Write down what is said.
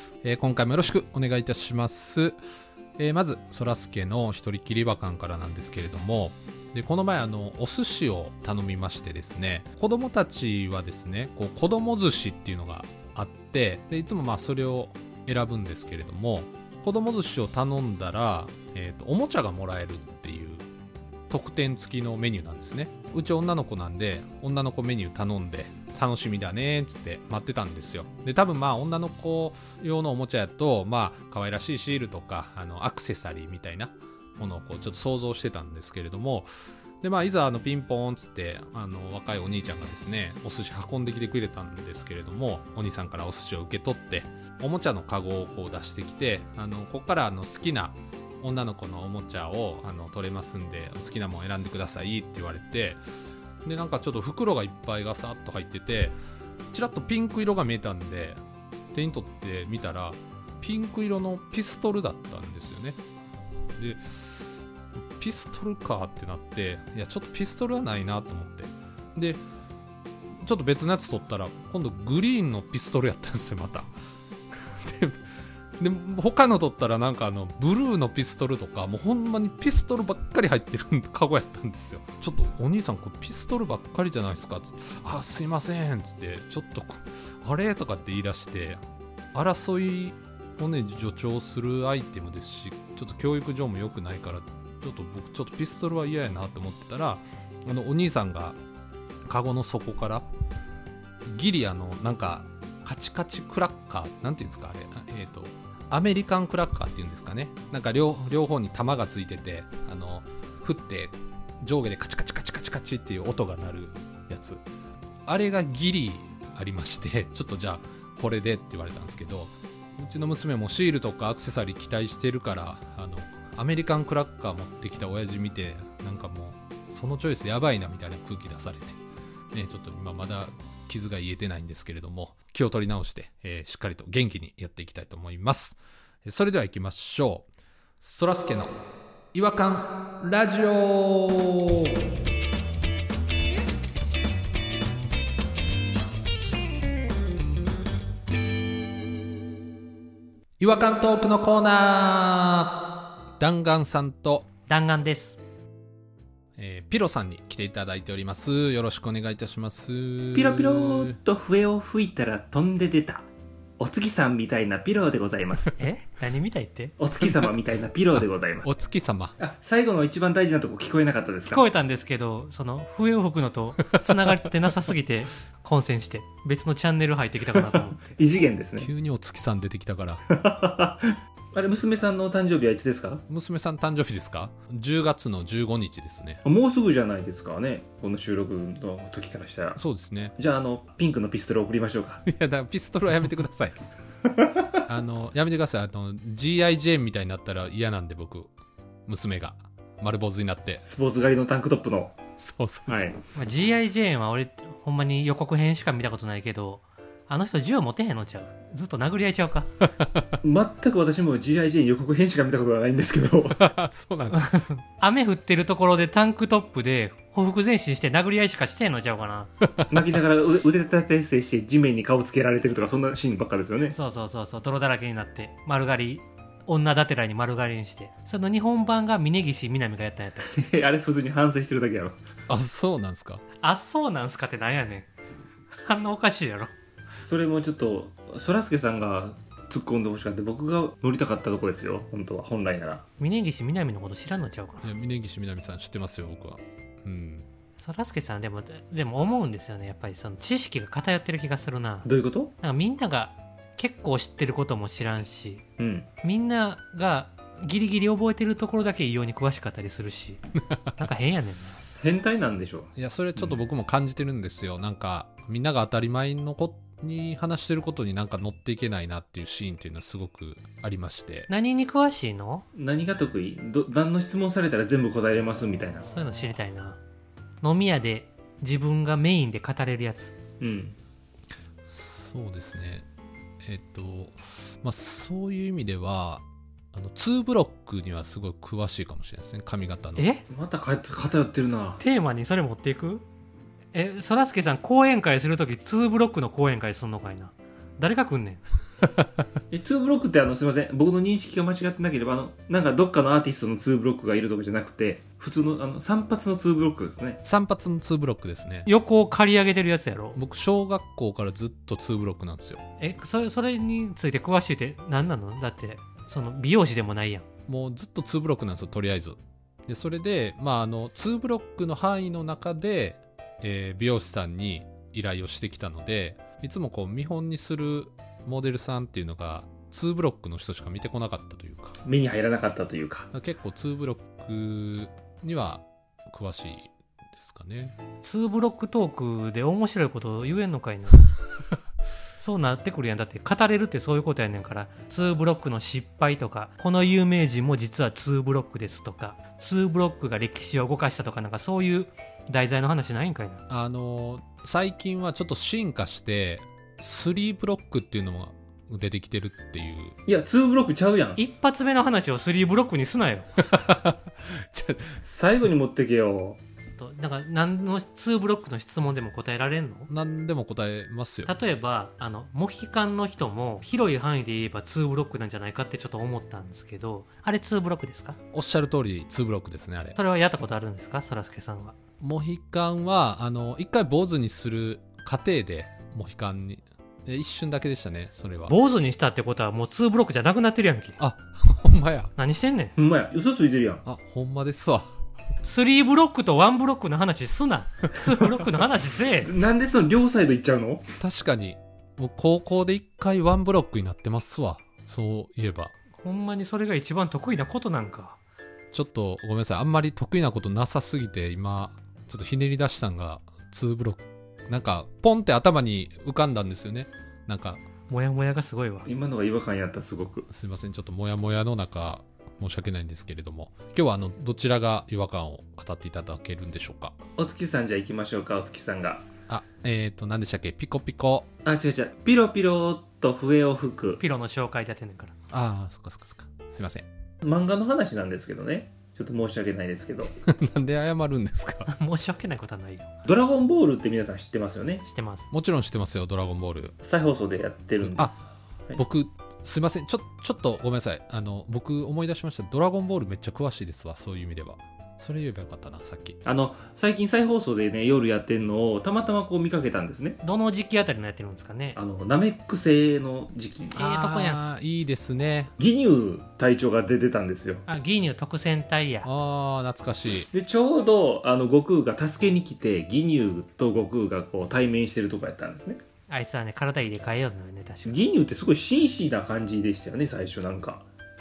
えー今回もよろしくお願いいたします。えーまず、そらすけの一人きり違和感からなんですけれども、で、この前、あの、お寿司を頼みましてですね、子供たちはですね、こう、子供寿司っていうのがあって、で、いつもまあ、それを選ぶんですけれども、子供寿司を頼んだら、えっ、と、おもちゃがもらえるっていう特典付きのメニューなんですねうち女の子なんで女の子メニュー頼んで楽しみだねっつって待ってたんですよで多分まあ女の子用のおもちゃやとまあ可愛らしいシールとかあのアクセサリーみたいなものをこうちょっと想像してたんですけれどもでまあいざあのピンポーンっつってあの若いお兄ちゃんがですねお寿司運んできてくれたんですけれどもお兄さんからお寿司を受け取っておもちゃのカゴをこう出してきてあのここからあの好きな女の子のおもちゃをあの取れますんで好きなもん選んでくださいって言われてでなんかちょっと袋がいっぱいがさっと入っててちらっとピンク色が見えたんで手に取ってみたらピンク色のピストルだったんですよねでピストルかってなっていやちょっとピストルはないなと思ってでちょっと別のやつ取ったら今度グリーンのピストルやったんですよまたでで他の取ったらなんかあのブルーのピストルとかもうほんまにピストルばっかり入ってるカゴやったんですよちょっとお兄さんこれピストルばっかりじゃないですかつってあすいませんっつってちょっとこあれとかって言い出して争いをね助長するアイテムですしちょっと教育上も良くないからちょっと僕ちょっとピストルは嫌やなと思ってたらあのお兄さんがカゴの底からギリあのなんかカチカチクラッカーなんていうんですかあれえっ、とアメリカンクラッカーっていうんですかねなんか両両方に玉がついててあの振って上下でカチカチカチカチカチっていう音が鳴るやつあれがギリありましてちょっとじゃあこれでって言われたんですけどうちの娘もシールとかアクセサリー期待してるからあのアメリカンクラッカー持ってきた親父見てなんかもうそのチョイスやばいなみたいな空気出されてね、ちょっと今まだ傷が癒えてないんですけれども、気を取り直して、えーしっかりと元気にやっていきたいと思います。えーそれでは行きましょう。そらすけの違和感ラジオ違和感トークのコーナー弾丸さんと弾丸です。えーピロさんに来ていただいております。よろしくお願いいたします。ピロピローっと笛を吹いたら飛んで出た。お月さんみたいなピローでございます。え何みたいってお月様みたいなピローでございます。お月様。あ、最後の一番大事なとこ聞こえなかったです聞かこえたんですけどその笛を吹くのと繋がってなさすぎて 混戦して別のチャンネル入ってきたかなと思って 異次元ですね。急にお月さん出てきたから。あれ、娘さんのお誕生日はいつですか娘さん誕生日ですか ?10 月の15日ですね。あもうすぐじゃないですかね。この収録の時からしたら。そうですね。じゃあ、あの、ピンクのピストル送りましょうか。いや、だからピストルはやめてくださ い。あの、やめてください。あの、GI ジェーンみたいになったら嫌なんで、僕。娘が。丸坊主になって。スポーツ狩りのタンクトップの。そうそうそう。はい。まあ G.I. ジェーンは俺ほんまに予告編しか見たことないけどあの人銃持てへんのちゃうずっと殴り合いちゃうか全く私も GIJ 予告編しか見たことがないんですけど。 そうなんですよ。雨降ってるところでタンクトップで報復前進して殴り合いしかしてへんのちゃうかな泣きながら腕腕立て伏せして地面に顔つけられてるとかそんなシーンばっかですよね そうそうそうそう泥だらけになって丸刈り女だてらに丸刈りにしてその日本版が峯岸みなみがやったんやったあれ普通に反省してるだけやろあ、そうなんですか。あそうなんすかってなんやねん 反応おかしいやろそれもちょっとそらすけさんが突っ込んでほしかった僕が乗りたかったとこですよ本当は本来なら峯岸みなみのこと知らんのちゃうかなやい峯岸みなみさん知ってますよ、僕は。うん。そらすけさんでもでも思うんですよねやっぱりその知識が偏ってる気がするなどういうことなんかみんなが結構知ってることも知らんしうんみんながギリギリ覚えてるところだけ異様に詳しかったりする しなんか変やねんな変態なんでしょういや、それちょっと僕も感じてるんですよ。なんか、みんなが当たり前のこに話してることになんか乗っていけないなっていうシーンっていうのはすごくありまして。何に詳しいの何が得意ど何の質問されたら全部答えれますみたいなそういうの知りたいな飲み屋で自分がメインで語れるやつうんそうですね。えっと、まあ、そういう意味では、あの、2ブロックにはすごい詳しいかもしれないですね。髪型の。えまたか偏ってるなテーマにそれ持っていくえそらすけさん講演会するとき2ブロックの講演会すんのかいな誰が来んねんえ、2ブロックってあの、すいません。僕の認識が間違ってなければ、あの、なんかどっかのアーティストの2ブロックがいるとかじゃなくて、普通の、あの、散髪の2ブロックですね。 3発の2ブロックですね横を刈り上げてるやつやろ僕小学校からずっと2ブロックなんですよえそれそれについて詳しいって何なのだってその美容師でもないやんもうずっと2ブロックなんですよとりあえずでそれで、まあ、あの2ブロックの範囲の中で、えー美容師さんに依頼をしてきたのでいつもこう見本にするモデルさんっていうのが2ブロックの人しか見てこなかったというかだか目に入らなかったというか。ら結構2ブロックには詳しいですかね2ブロックトークで面白いこと言えんのかい なそうなってくるやんだって語れるってそういうことやねんから2ブロックの失敗とかこの有名人も実は2ブロックですとか2ブロックが歴史を動かしたとかなんかそういう題材の話ないんかいなあの最近はちょっと進化して3ブロックっていうのも出てきてるっていういや、2ブロックちゃうやん。一発目の話を3ブロックにすなよ最後に持ってけよ。となんか何の2ブロックの質問でも答えられんの何でも答えますよ例えばあのモヒカンの人も広い範囲で言えば2ブロックなんじゃないかってちょっと思ったんですけどあれ2ブロックですかおっしゃる通り2ブロックですねあれそれはやったことあるんですかそらすけさんはモヒカンはあの一回坊主にする過程でモヒカンにで一瞬だけでしたねそれは坊主にしたってことはもう2ブロックじゃなくなってるやんけあほんまや何してんねんほんまや、嘘ついてるやん。あほんまですわ3ブロックと1ブロックの話すな2ブロックの話せえなんでその両サイド行っちゃうの確かにもう高校で一回ワンブロックになってますわそういえばほんまにそれが一番得意なことなんかちょっとごめんなさいあんまり得意なことなさすぎて今ちょっとひねり出したんが2ブロックなんかポンって頭に浮かんだんですよねなんかモヤモヤがすごいわ今のが違和感やった、すごく。すいませんちょっとモヤモヤの中申し訳ないんですけれども今日はあのどちらが違和感を語っていただけるんでしょうかお月さんじゃあ行きましょうか、お月さんが。あえっ、ー、と何でしたっけピコピコあ、違う違う。ピロピロっと笛を吹く。ピロの紹介だってんねんからああそっかそっかそっかすいません 漫画の話なんですけどね。ちょっと申し訳ないですけど。なんで謝るんですか申し訳ないことはないよドラゴンボールって皆さん知ってますよね。してますもちろん知ってますよドラゴンボール再放送でやってるんです。あ僕すいませんちょちょっとごめんなさいあの僕思い出しましたドラゴンボールめっちゃ詳しいですわそういう意味ではそれ言えばよかったなさっきあの、最近再放送でね、夜やってんのをたまたまこう見かけたんですね。どの時期あたりのやってるんですかねあの、ナメック星の時期。ええとこやんあーいいですねギニュー隊長が出てたんですよ。あギーニュー特選隊やあー懐かしいで、ちょうど、あの、悟空が助けに来て、ギニューと悟空がこう対面してるとこやったんですね。あいつはね体入れ替えようのよね確かギニューってすごい紳士な感じでしたよね最初なんか